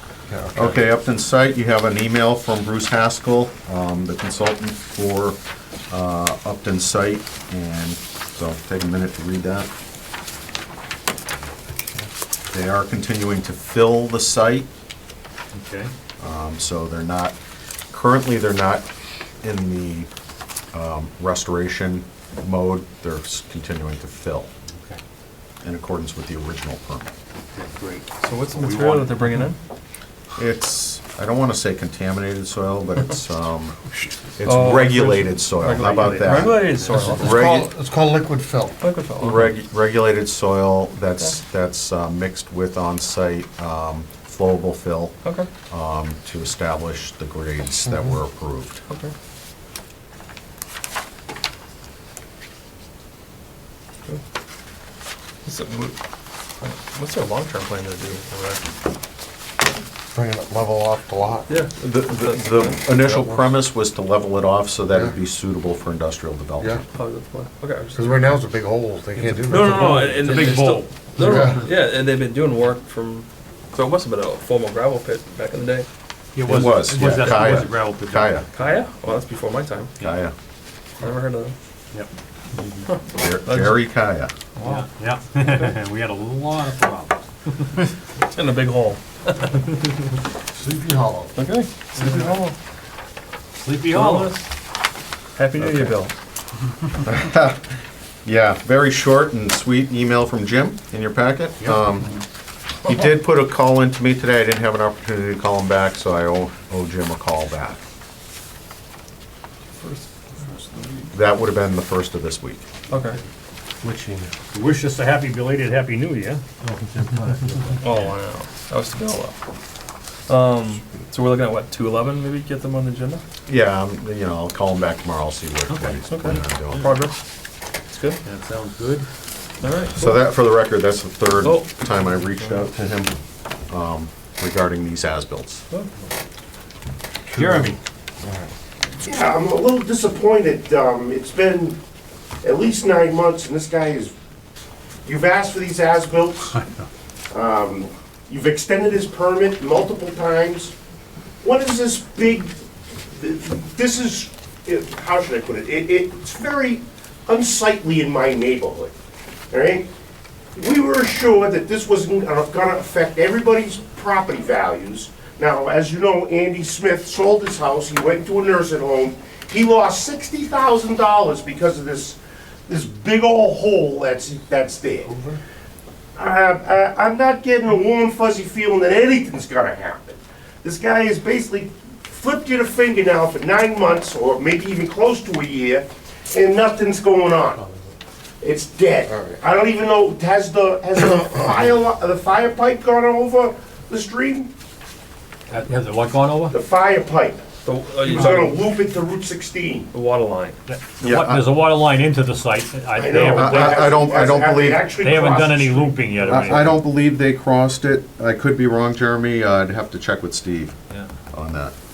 Okay, Upton site, you have an email from Bruce Haskell, um, the consultant for uh, Upton site, and so take a minute to read that. They are continuing to fill the site, Okay. um, so they're not, currently, they're not in the um, restoration mode, they're s- continuing to fill Okay. in accordance with the original permit. Yeah, Great. So what's the We material want- that they're bringing in? It's, I don't want to say contaminated soil, but it's, um, it's Oh, regulated soil, how about that? Regulated soil. It's regu- It's called- It's called liquid fill. Liquid soil. reg- Regulated soil that's, that's uh, mixed with on-site um, flowable fill Okay, um, to establish the grades that were Mm-hmm. approved. okay. Good. What's the- What's their long-term plan to do? over Bringing it level off the lot. there? Yeah. The, the the initial premise was to level it off so that it'd be suitable for industrial Yeah, development. Probably the plan. Okay. I was just- because right now it's a big hole, they can't do No, nothing. no, no. and- and It's a they big still- bowl. No, no, Yeah. yeah, and they've been doing work from, so it must have been a formal gravel pit back in the day. It was- was, It was yeah, that, it was Kaya. a gravel pit. Kaya, Kaya? Well, that's before my time. Kaya, I never heard of them. Yep. Jer- Jerry Kaya. Yeah, yeah. we had a lot of problems. It's in a big hole. Sleepy Hollow. Okay. Sleepy Hollow. Sleepy Hollow. Happy New Year, Bill. Yeah, very short and sweet email from Jim in your packet. Yep. Um, He did put a call in to me today, I didn't have an opportunity to call him back, so I owe owe Jim a call back. That would have been the first of this week. Okay. Wish us a happy belated Happy New Year. Oh, wow. That was still up. Um, so we're looking at what, two eleven, maybe get them on the agenda? Yeah, um, you know, I'll call him back tomorrow, I'll see what what Okay, he's planning on doing. Progress? It's good? That sounds good. Alright. So that, for the record, that's the third Oh. time I reached out to him um, regarding these as-bills. Oh. Jeremy. Yeah, I'm a little disappointed. Um, it's been at least nine months and this guy is, you've asked for these as-built. Um, you've extended his permit multiple times. What is this big, this is, how should I put it? It, it's very unsightly in my neighborhood, all right? We were assured that this wasn't gonna affect everybody's property values. Now, as you know, Andy Smith sold his house, he went to a nursing home. He lost sixty thousand dollars because of this, this big old hole that's, that's there. I, I, I'm not getting a warm fuzzy feeling that anything's gonna happen. This guy has basically flipped you the finger now for nine months, or maybe even close to a year, and nothing's going on. It's dead. I don't even know, has the, has the fire, li- the fire pipe gone over the stream? Uh, Has it what gone over? The fire pipe, The, uh, you it's gonna loop it to Route sixteen. the water line. Yeah, I- There's a water line into the site. I- I They know. haven't done, I- Uh, I don't- I don't Have they believe- actually they haven't done crossed any the looping yet or anything. I I don't believe they crossed it, I could be wrong, Jeremy, Uh, I'd have to check with Steve Yeah. on that.